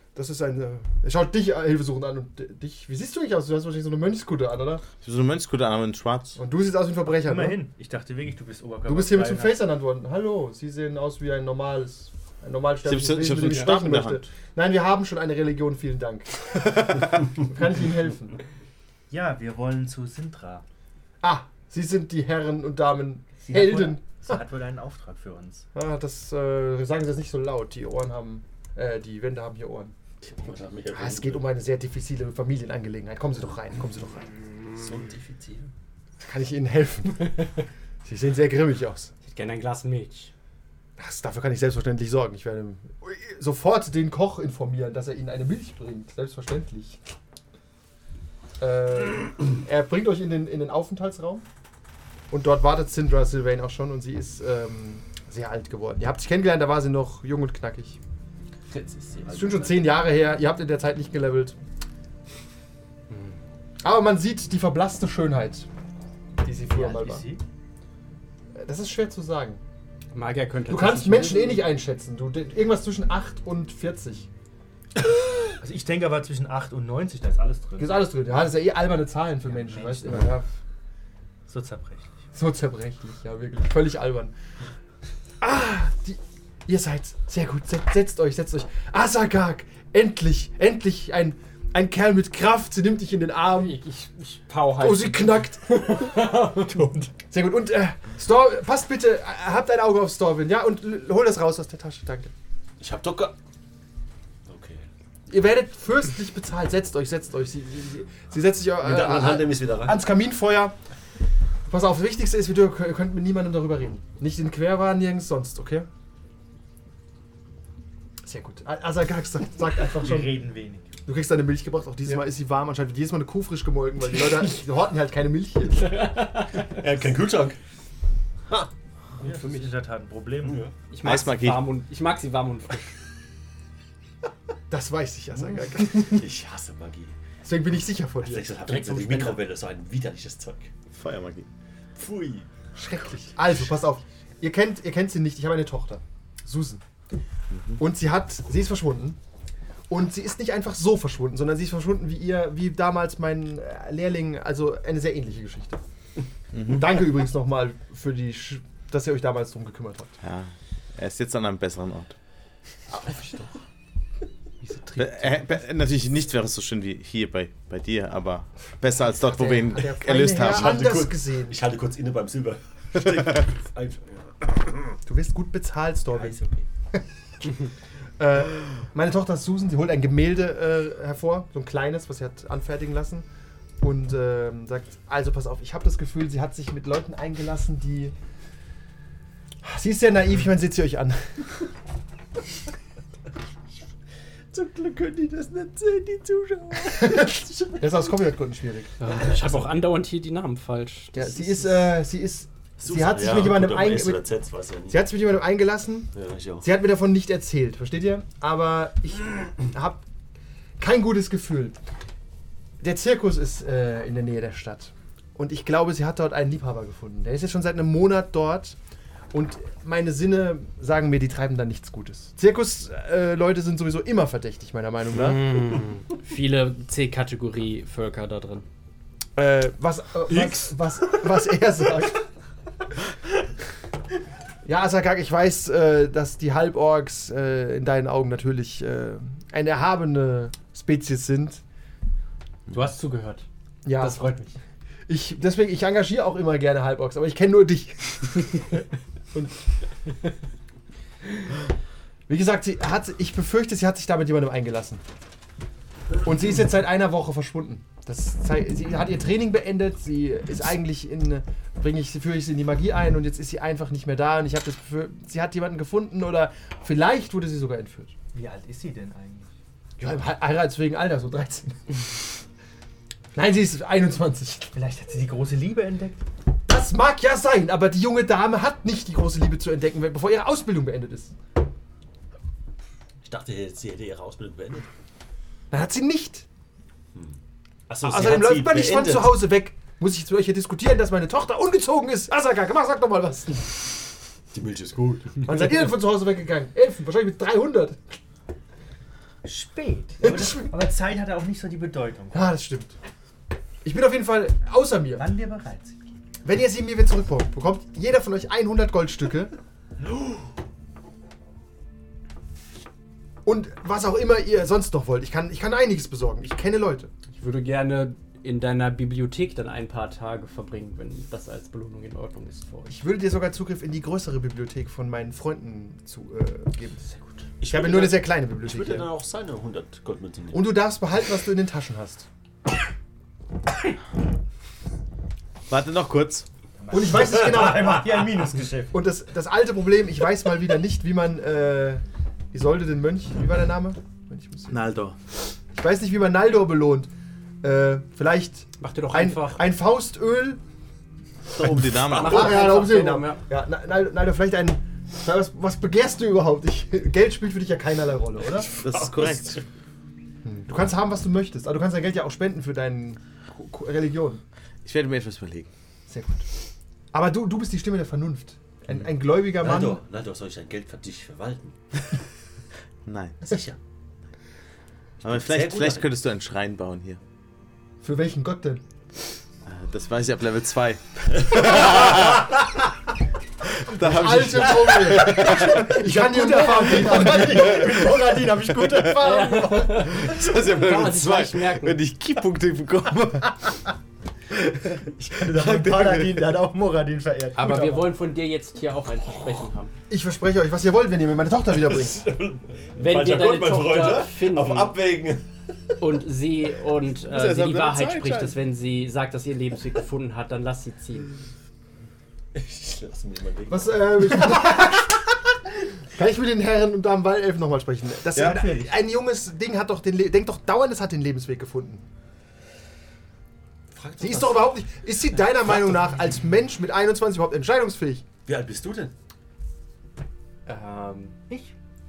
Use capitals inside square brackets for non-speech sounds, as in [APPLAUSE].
Das ist ein. Äh, er schaut dich äh, hilfesuchend an und d- dich. Wie siehst du eigentlich aus? Du hast wahrscheinlich so eine Mönchskutte an, oder? Ich hab so eine Mönchskutte an, aber in schwarz. Und du siehst aus wie ein Verbrecher, ne? Immerhin. Ich dachte wirklich, du bist Oberkörper. ne? Du bist hier mit dem Face ernannt worden. Hallo, Sie sehen aus wie ein normales. Ein normalsterbliches Ich hab so- ich hab so einen ich Stab sprechen in der möchte. Hand. Nein, wir haben schon eine Religion, vielen [LAUGHS] Dank. Kann ich Ihnen helfen? Ja, wir wollen zu Sintra. Ah, Sie sind die Herren und Damen Sie Helden. Hat wohl, sie hat wohl einen Auftrag für uns. Ah, das äh, sagen Sie jetzt nicht so laut. Die Ohren haben, äh, die Wände haben hier Ohren. Ah, es geht um eine sehr diffizile Familienangelegenheit. Kommen Sie doch rein, kommen Sie doch rein. So diffizil. Kann ich Ihnen [LAUGHS] helfen? Sie sehen sehr grimmig aus. Ich hätte gerne ein Glas Milch. Das, dafür kann ich selbstverständlich sorgen. Ich werde sofort den Koch informieren, dass er Ihnen eine Milch bringt. Selbstverständlich. Äh, er bringt euch in den, in den Aufenthaltsraum. Und dort wartet Sindra Sylvain auch schon und sie ist ähm, sehr alt geworden. Ihr habt sich kennengelernt, da war sie noch jung und knackig. Jetzt ist Das Also sie alt. ist halt- schon schon zehn Jahre her. Ihr habt in der Zeit nicht gelevelt. Hm. Aber man sieht die verblasste Schönheit, die sie Wie früher alt mal ist war. sie? Das ist schwer zu sagen. Magier könnte Du das kannst nicht Menschen eh wissen. nicht einschätzen. Du, de- irgendwas zwischen 8 und 40. Also ich denke aber zwischen 8 und 90, da ist alles drin. Da ist alles drin. Ja, das ist ja eh alberne Zahlen für Ja, Menschen, weißt du? Menschen. Ja, So zerbrechlich. so zerbrechlich, ja, wirklich. Völlig albern. Ah, die, ihr seid sehr gut. Set, setzt euch, setzt euch. Asagak, endlich, endlich ein, ein Kerl mit Kraft. Sie nimmt dich in den Arm. Ich, ich, ich pau halt. Oh, sie knackt. Sehr gut. Und äh, Stor passt bitte, äh, habt ein Auge auf Storwin, ja? Und l- hol das raus aus der Tasche, danke. Ich hab doch ge Okay. Ihr werdet fürstlich bezahlt. Setzt euch, setzt euch. Sie, sie, sie- sie setzt sich äh, Mit Ah, der anderen Hand äh, nehme ich wieder rein. ans Kaminfeuer. Pass auf, das Wichtigste ist, wir dür- ihr könnt mit niemandem darüber reden. Nicht in Querwahn, nirgends sonst, okay? Sehr gut. A- Asagak sagt, sagt einfach Wir schon. reden wenig. Du kriegst deine Milch gebracht. Auch dieses Mal ist sie warm. Anscheinend wird jedes Mal eine Kuh frisch gemolken, weil die [LAUGHS] Leute die horten halt keine Milch hier. Er hat keinen [LAUGHS] Kühlschrank. Ja, für mich ist in der Tat ein Problem. ich, mag Eismagie. sie warm und, ich mag sie warm und frisch. Das weiß ich, Asagak. Ich hasse Magie. Deswegen bin ich sicher vor dir. Sechsel hat direkt in die Mikrowelle, so ein widerliches Zeug. Feuermagie. Pfui. Schrecklich. Also, pass auf. Ihr kennt, ihr kennt sie nicht. Ich habe eine Tochter. Susan. Mhm. Und sie hat, sie ist verschwunden. Und sie ist nicht einfach so verschwunden, sondern sie ist verschwunden wie ihr, wie damals mein äh, Lehrling. Also eine sehr ähnliche Geschichte. Mhm. Danke übrigens nochmal für die, Sch- dass ihr euch damals drum gekümmert habt. Ja. Er ist jetzt an einem besseren Ort. Ah, Äh, be- natürlich nicht wäre es so schön wie hier bei, bei dir, aber besser als dort, wo wir ihn Hat der feine erlöst Herr haben. Anders Gut. gesehen. Ich halte kurz inne beim Silber. Einfach, ja. Du wirst gut bezahlt, Ah, Storwin. Ist okay. [LAUGHS] Äh, meine Tochter ist Susan, sie holt ein Gemälde äh, hervor, so ein kleines, was sie hat anfertigen lassen. Und ähm, sagt, also pass auf, ich habe das Gefühl, sie hat sich mit Leuten eingelassen, die... Ah, Sie ist sehr naiv, ich meine, seht sie euch an. [LAUGHS] Zum Glück können die das nicht sehen, die Zuschauer. [LAUGHS] Das ist aus Copyright-Gründen schwierig. Ich habe auch andauernd hier die Namen falsch. Ja, Das sie ist, äh, sie ist, sie hat sich ja, mit jemandem gut, aber S oder eingelassen. Z, weiß ja nicht. Sie hat sich mit jemandem eingelassen, ja, ich auch. Sie hat mir davon nicht erzählt, versteht ihr? Aber ich habe kein gutes Gefühl. Der Zirkus ist äh, in der Nähe der Stadt. Und ich glaube, sie hat dort einen Liebhaber gefunden. Der ist jetzt schon seit einem Monat dort. Und meine Sinne sagen mir, die treiben da nichts Gutes. Zirkusleute äh, Leute sind sowieso immer verdächtig, meiner Meinung nach. Viele C-Kategorie-Völker da drin. Äh, was, äh, was, was, was er sagt. ja, Asakak, ich weiß, äh, dass die Halborgs äh, in deinen Augen natürlich äh, eine erhabene Spezies sind. Du hast zugehört. Ja, Das freut mich. ich, deswegen, ich engagiere auch immer gerne Halborgs, aber ich kenne nur dich. Und wie gesagt, sie hat, ich befürchte, sie hat sich da mit jemandem eingelassen. Und sie ist jetzt seit einer Woche verschwunden. Das, zei- sie hat ihr Training beendet, sie ist eigentlich in, bringe ich, führe ich sie in die Magie ein und jetzt ist sie einfach nicht mehr da und ich habe das Gefühl, sie hat jemanden gefunden oder vielleicht wurde sie sogar entführt. Wie alt ist sie denn eigentlich? Ja, im He- heiratswegen Alter, so 13. Nein, sie ist 21. Vielleicht hat sie die große Liebe entdeckt. Das mag ja sein, aber die junge Dame hat nicht die große Liebe zu entdecken, wenn- bevor ihre Ausbildung beendet ist. Ich dachte, sie hätte ihre Ausbildung beendet. Dann hat sie nicht. Achso, Außerdem läuft man nicht von zu Hause weg. Muss ich zu euch hier diskutieren, dass meine Tochter ungezogen ist? Asaka, komm, sag doch mal was. Die Milch ist gut. [LAUGHS] Wann seid ihr denn von zu Hause weggegangen? Elfen, wahrscheinlich mit 300. Spät. Aber, das, aber Zeit hatte auch nicht so die Bedeutung. Ja, das stimmt. Ich bin auf jeden Fall außer mir. Wann wir bereit sind. Wenn ihr sie mir wieder zurückbekommt, bekommt jeder von euch 100 Goldstücke. Und was auch immer ihr sonst noch wollt. Ich kann, ich kann einiges besorgen. Ich kenne Leute. Ich würde gerne in deiner Bibliothek dann ein paar Tage verbringen, wenn das als Belohnung in Ordnung ist für euch. Ich würde dir sogar Zugriff in die größere Bibliothek von meinen Freunden zu äh, geben. Sehr gut. Ich habe nur eine sehr kleine Ich Bibliothek. würde dann Hier. auch seine 100 Goldmünzen nehmen. Und du darfst behalten, was du in den Taschen hast. Warte noch kurz. Und ich weiß nicht genau. Er macht hier ein Minusgeschäft. Und das, das alte Problem, ich weiß mal wieder nicht, wie man äh, Isolde den Mönch, wie war der Name? Mönch muss- also. Naldo. Ich weiß nicht, wie man Naldor belohnt. Äh, vielleicht Mach dir doch ein, einfach. ein Faustöl. Da oben die Dame. ab. Mach [LAUGHS] Ah, doch ja, da einfach oben sind die so, Namen. ja. Ja, Na- Nal- Naldor, vielleicht ein. Na, Was, was begehrst du überhaupt? Ich, Geld spielt für dich ja keinerlei Rolle, oder? Das ist korrekt. Du kannst haben, was du möchtest, aber du kannst dein Geld ja auch spenden für deine Ko- Ko- Religion. Ich werde mir etwas überlegen. Sehr gut. Aber du, du bist die Stimme der Vernunft. Ein, ein gläubiger Mann. Naldo, Naldo, soll ich dein Geld für dich verwalten? Nein. Sicher. Aber vielleicht, gut vielleicht darin. könntest du einen Schrein bauen hier. Für welchen Gott denn? Äh, Das weiß ich ab Level [LAUGHS] 2. da habe ich. Alte Trommel! Ich kann dir erfahren. Konradin, habe ich gute. Das weiß ich ab Kann Level man sich gleich 2. merken. Wenn ich Keypunkte bekomme. Der Paladin, der hat auch Moradin verehrt. Aber Gut, wir wollen von dir jetzt hier auch ein Versprechen haben. Ich verspreche euch, was ihr wollt, wenn ihr mir meine Tochter wiederbringt. Wenn wir deine Tochter finden Auf [LAUGHS] Abwägen. und sie und äh, erst sie am die Platz Wahrheit zwei spricht, dass entscheiden. wenn sie sagt, dass ihr einen Lebensweg gefunden hat, dann lass sie ziehen. Ich lass mich mal denken. Was, äh, ich Kann ich mit den Herren und Damen Wallelfen nochmal sprechen? Das Ja, ein, natürlich. ein junges Ding hat doch den Le denkt doch dauernd, es hat den Lebensweg gefunden. Frag doch Sie ist was. doch überhaupt nicht. Ist sie deiner Meinung nach als Mensch mit 21 überhaupt entscheidungsfähig? Wie alt bist du denn? Ähm, Ich?